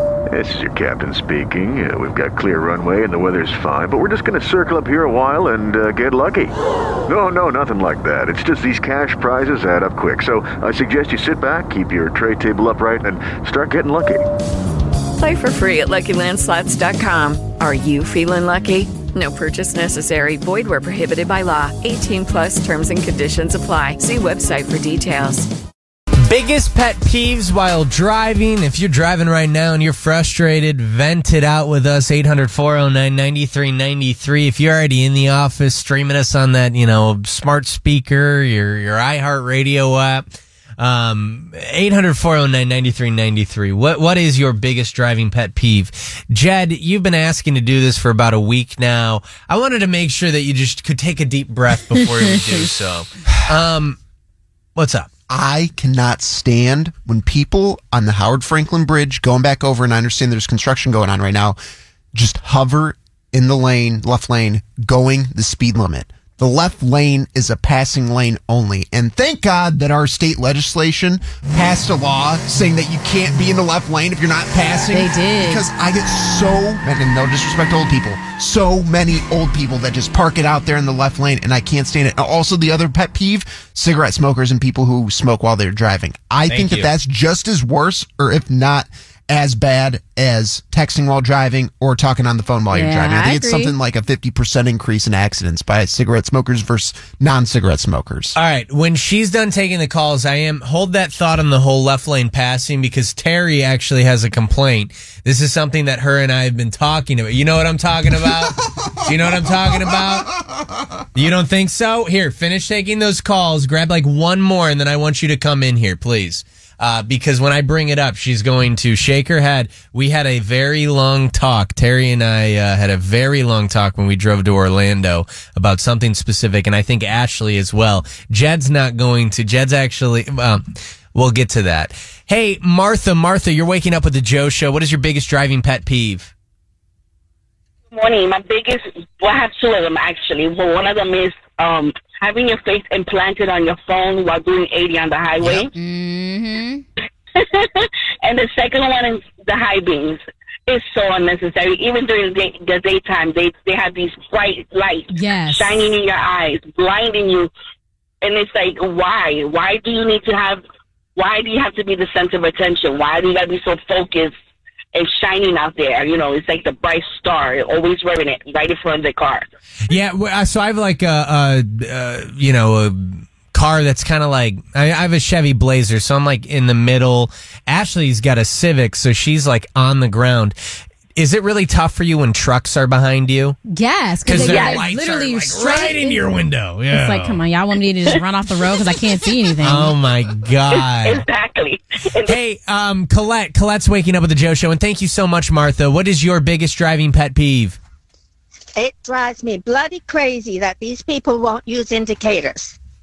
This is your captain speaking. Uh, we've got clear runway and the weather's fine, but we're just going to circle up here a while and uh, get lucky. No, no, nothing like that. It's just these cash prizes add up quick. So I suggest you sit back, keep your tray table upright, and start getting lucky. Play for free at LuckyLandSlots.com. Are you feeling lucky? No purchase necessary. Void where prohibited by law. 18 plus terms and conditions apply. See website for details. Biggest pet peeves while driving. If you're driving right now and you're frustrated, vent it out with us. 800 409 9393. If you're already in the office, streaming us on that, you know, smart speaker, your, your iHeartRadio app. Um, 800 409 9393. What, what is your biggest driving pet peeve? Jed, you've been asking to do this for about a week now. I wanted to make sure that you just could take a deep breath before you do so. Um, what's up? I cannot stand when people on the Howard Franklin Bridge going back over, and I understand there's construction going on right now, just hover in the lane, left lane, going the speed limit. The left lane is a passing lane only. And thank God that our state legislation passed a law saying that you can't be in the left lane if you're not passing. They did. Because I get so, and no disrespect to old people, so many old people that just park it out there in the left lane, and I can't stand it. Also, the other pet peeve: cigarette smokers and people who smoke while they're driving. I think that you. that's just as worse, or if not as bad as texting while driving or talking on the phone while you're Yeah, driving. I think I it's agree. something like a fifty percent increase in accidents by cigarette smokers versus non-cigarette smokers. All right. When she's done taking the calls, I am hold that thought on the whole left lane passing because Terry actually has a complaint. This is something that her and I have been talking about. You know what I'm talking about? Do you know what I'm talking about? You don't think so? Here, finish taking those calls. Grab like one more, and then I want you to come in here, please. Uh, because when I bring it up, she's going to shake her head. We had a very long talk. Terry and I uh, had a very long talk when we drove to Orlando about something specific, and I think Ashley as well. Jed's not going to. Jed's actually. Um, we'll get to that. Hey, Martha, Martha, you're waking up with the Joe Show. What is your biggest driving pet peeve? morning. My biggest, well, I have two of them actually. Well, one of them is um, having your face implanted on your phone while doing 80 on the highway. Mm-hmm. and the second one is the high beams. It's so unnecessary. Even during the, day, the daytime, they they have these bright lights Yes. shining in your eyes, blinding you, and it's like, why? Why do you need to have? Why do you have to be the center of attention? Why do you gotta be so focused and shining out there? You know, it's like the bright star, always wearing it right in front of the car. Yeah, w- uh, so I have like a, a, uh you know, a car that's kind of like I, I have a Chevy Blazer, so I'm like in the middle. Ashley's got a Civic, so she's like on the ground. Is it really tough for you when trucks are behind you? Yes, Because they- their they're lights literally are straight like right in- into your window. Yeah. It's like, come on, y'all want me to just run off the road because I can't see anything. Oh my god. Exactly. And hey, um, Colette. Colette's waking up with the Joe Show, and thank you so much, Martha. What is your biggest driving pet peeve? It drives me bloody crazy that these people won't use indicators,